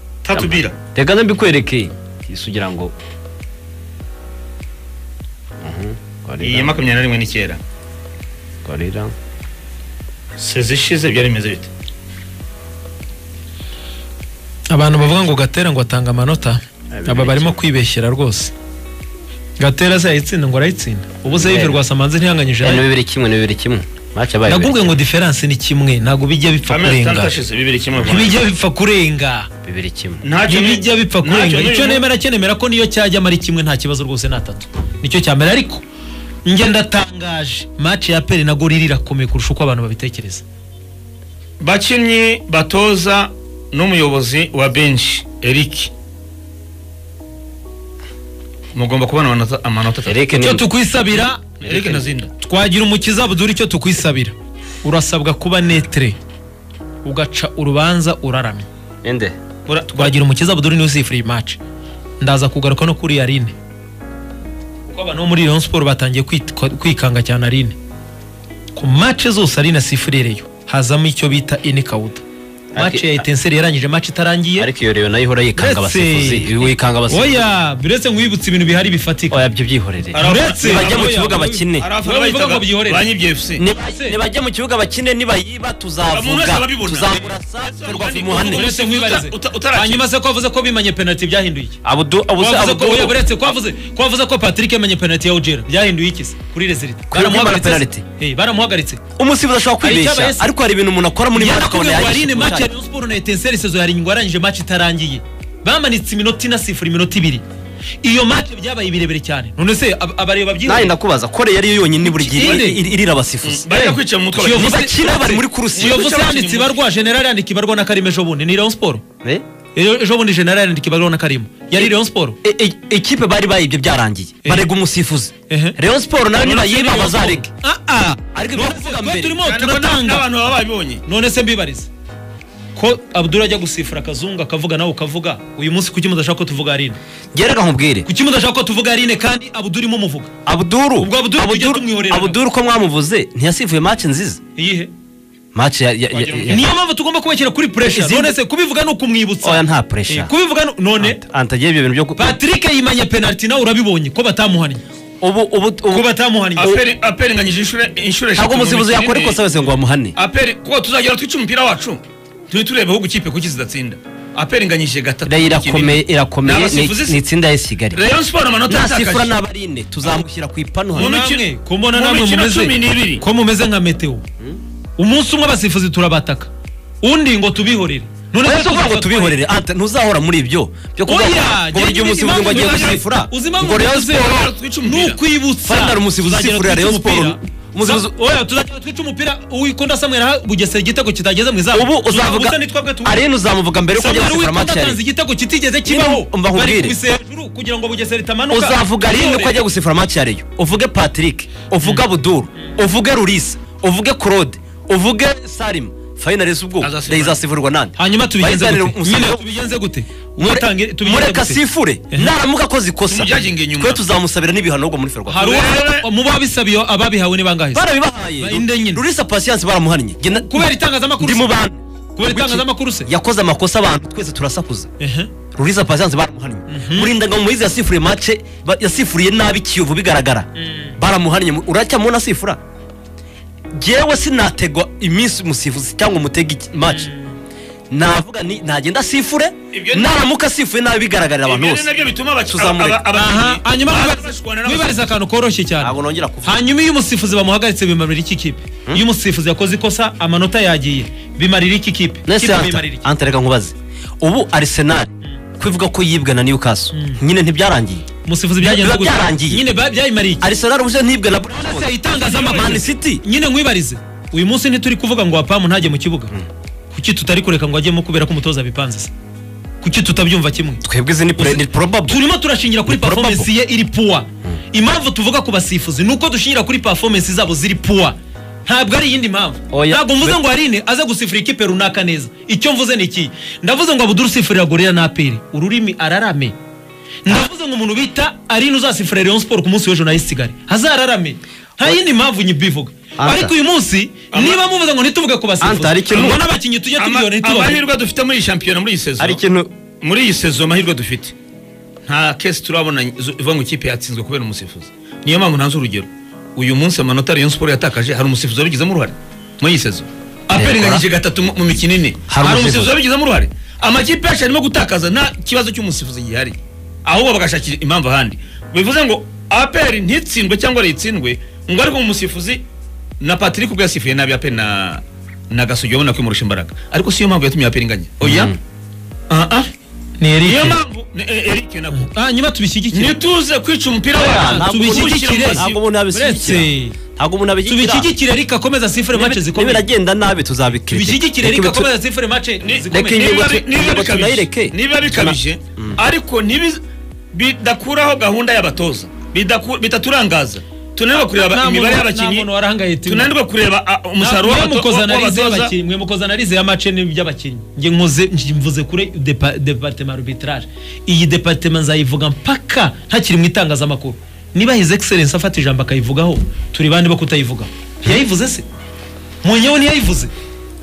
tatu bira. Reka mbikwereke. Isi ugira ngo Mhm, iyi makumyabiri na rimwe ni kera. Gorilla. sezi ishize byari bimeze bite? Abantu bavuga ngo gatera ngo atanga amanota. Aba barimo kwibeshyera rwose. Gatera se yayitsinda ngo arayitsinda ubu se Eh. yive rwasamanze ntihanganyije Eh, ni na yo bibiri kimwe ni bibiri kimwe. Bibiri ngo diferanse ni kimwe. Ntabwo bijya bipfa kurenga. ntibijya bipfa kurenga. Bibiri kimwe. Ntibijya bipfa kurenga. icyo nemera cyenemera ko niyo cyajyamo ari kimwe nta kibazo rwose ni atatu ni cyo cya mbere ariko njye ndatangaje. Match ya peri na gorira irakomeye kurusha uko abantu babitekereza. Bakinnyi batoza n'umuyobozi wa benshi eric. Mugomba kubona amanota atatu. Eric icyo tukwisabira eric nazinda twagira umukiza budura icyo tukwisabira. Urasabwa kuba netre. Ugaca urubanza uraramye. Ende. Twagira umukiza budura ni we usifura iyi match. Ndaza kugaruka no kuri Aline. Kuko abantu bo muri Rayon Sport batangiye kwikanga cyane Aline. Ku match zose Aline asifurereyo hazamo icyo bita kawuda match Ariko- ya Etincelle yarangije match itarangiye. Ariko iyo rero nayo ihora yikanga abasifuzi wikanga abasifuzi oya buretse nkwibutsa ibintu bihari bifatika. Oya byo byihorere. Buretse bajya mu kibuga bakine. abafana ngo byihorere. banyibye fc Niba- nibajya mu kibuga bakine nibayiba tuzavuga. Tuzamurasa ferwafa muhane imuhane nkwibaze hanyuma se ko avuze ko bimanye penalty byahinduye iki? Abudu abuze abudu ko oya buretse ko avuze ko avuze ko Patrick yamenye penalty ya Ojera. Byahinduye iki se? Kuri resulta baramuhagaritse eh baramuhagaritse. Umusifuzi ashobora kwibeshya. ariko hari ibintu umuntu akora muri match akabona yarakubwiye ngo Aline yagishe match ya Rayon Sport na Etincelle saison yari ngo yarangije match itarangiye. Bamanitse iminota inasifura iminota ibiri. Iyo match byabaye birebire cyane. None se ab- abareba nawe byihuse ndakubaza kore yari yo yonyine buri gihe irira abasifuzi bajya kwicara mu mutwe Kiyovu abakinnyi. se- Bakina bari muri kurusi. Se Kiyovu yanditse ibarwa general yandika ibarwa na Karime ejo bundi ni Rayon Sport. Eh? ejo ejo bundi general yandika ibarwa na Karime yari Rayon Sport. E- e- ekipe bari bayibye byarangiye. Eh. barega umusifuzi. Rayon Sport na yo nibayiba bazarege ah ah. Ariko turimo turatanga. n'abantu baba babibonye none se mbibarize. Ko Abdul ajya gusifura akazungu akavuga nawe ukavuga? Uyu munsi kuki mudashaka ko tuvuga Aline gereka nkubwire kuki mudashaka ko tuvuga Aline kandi Abdul urimo muvuga abuduru Ubwo Abdul tujya tumwihorera. abuduru ko mwamuvuze ntiyasifuye match nziza. Iyihe? Match ya, niyo mpamvu tugomba kubashyira kuri pressure. Izindi- none se kubivuga ni ukumwibutsa. Oya nta pressure. Eh, kubivuga none antagiye ibyo bintu byo Patrick yimanye penalty nawe urabibonye. Ko batamuhannye? Ubu ubu ubu batamuhannye? Aperi aperi nganyije inshuro eshatu ntabwo mu umusifuzi yakora ikosa wese ngo bamuhane aperi kuko tuzagera twica umupira wacu. Turi tureba ahubwo ikipe kuki zidatsinda. Aperi nganyije gatatu rero irakomeye ine. irakomeye. Ni itsinda ya Kigali. Rayon Sport amanota nasifura yatakaje n'abarine tuzamushyira ku ipanu Mu hano ko mbona namwe mumeze ko mumeze nka meteo. Umunsi umwe abasifuzi turabataka. Undi ngo tubihorere. None Oya, se ngo tubihorere. ntuzahora muri ibyo. Byo kuvuga ngo buri gihe umusifuzi ngo agiye gusifura ngo? Sport twica ni ukwibutsa Final umusifuzi Tuzagera usifurira twice Oya twica umupira uwikunda Samuel aha bugesera igitego kitageze mu izamu. Ubu uzavuga arene uzamuvuga mbere ko Samuel gusifura match yari igitego kitigeze kibaho. bari kubise hejuru kugira ngo bugesera itamanuka uzavuga arene ko ajya gusifura match yari uvuge Patrick uvuge Abdul uvuge Rulisa uvuge Claude uvuge Salim ubwo Azasifura. izasifurwa nande hanyuma tubigenze gute? nyine tubigenze gute? Mureka sifure naramuka akoze ikosa twe tuzamusabira n'ibihano ubwo muri ferwafa mu babisabiye ababihawe ni bangahe? Barabibahaye rurisa pasiyanse baramuhannye kubera itangazamakuru ndi mu bantu kubera itangazamakuru se yakoze amakosa abantu twese turasakuza. Ehe. rurisa pasiyanse baramuhannye murinda ngo muyizi yasifuriye mace yasifuriye nabi kiyovu bigaragara. Baramuhannye mu- uracyamubona asifura? Jyewe sinategwa iminsi umusifuzi cyangwa umutega iki mace navuga ni nagenda asifure naramuka asifuye nabi bigaragarira abantu bose. hanyuma mwibarize akantu koroshye cyane. Hanyuma iyo umusifuzi bamuhagaritse bimarira iki kipe? Iyo umusifuzi yakoze ikosa amanota yagiye. Bimarira iki kipe? Nese Kipe anta bimarira iki anta reka nkubaze. Ubu kwivuga ko yibwe na newcastle. Nyine ntibyarangiye. Musifuzi byagenze byarangiye. nyine byayimariye. Iki arsenal ubuze ntibwe na Se, ama Man City. nyine nkwibarize uyu munsi ntituri kuvuga ngo wapamu ntajye mu kibuga. Kuki tutari kureka ngo ajyemo kubera ko umutoza bipanze se? Kuki tutabyumva kimwe? Twebwe izi ni probable. turimo turashingira kuri performance ye iri puwa impamvu tuvuga ku basifuzi nuko uko dushingira kuri performance zabo ziri puwa ntabwo ari iyindi mpamvu. Oya. ntabwo mvuze ngo arine aze gusifura ikipe runaka neza. Icyo mvuze ni iki ndavuze ngo abuduru usifurira gorira na aperi ururimi ararame. Ndavuze ngo umuntu bita arine uzasifura rayon sport ku munsi w'ejo na yo isigare hazararame. Nta yindi mpamvu nyibivuga Anta. ariko uyu munsi niba muvuze ngo ntituvuge ku basifuzi ubwo n'abakinnyi tujya Ama- tubibona ntitubavuge amahirwe dufite muri iyi shampiyona muri iyi sezo muri iyi sezo amahirwe dufite. Nta kesi turabona ivuga ngo ikipe yatsinzwe kubera umusifuzi. Niyo mpamvu ntanze urugero. Uyu munsi amanota Rayon Sport yatakaje hari umusifuzi wabigizemo uruhare muri iyi sezo aperi inganyije gatatu mu mikino ine Hari umusifuzi. wabigizemo uruhare amakipe yacu arimo gutakaza nta kibazo cy'umusifuzi gihari. Ahubwo bagashakira impamvu ahandi. Bivuze ngo aperi ntitsindwe cyangwa ritsindwe ngo ariko umusifuzi na Patrick ubwo yasifuye nabi aperi na na Gasogi ubona ko imurusha imbaraga. Ariko siyo mpamvu yatumye aperi inganya. Oya? Mhm. ah ah ni niyo erike mpamvu ni- eh, Eric nako hanyuma tubishyigikire. Ntituze kwica umupira ntabwo tubishyigikire. ntabwo umuntu yabishyigikira ntabwo umuntu abishyigikira. tubishyigikire ariko akomeza sifure mace niba zikomeye. biragenda nabi tuzabikritika tubishyigikire ariko akomeza sifure mace Reka zikomeye. niba bikabije. bikabije ariko ntibi- bidakuraho gahunda y'abatoza. Bitaturangaza tunanirwa kureba imibare y'abakinnyi. tunaenda warangaye timu. tunanirwa kureba ah, umusaruro w'abatoza y'abakinnyi mwe mukoze analize y'amace n'iby'abakinnyi njye nkoze mvuze kure depa- departement arbitrage. Iyi departement nzayivuga mpaka ntakiri mu itangazamakuru. Niba his excellence afata ijambo akayivugaho turi bande bo kutayivugaho yayivuze se? Mwenyewe ntiyayivuze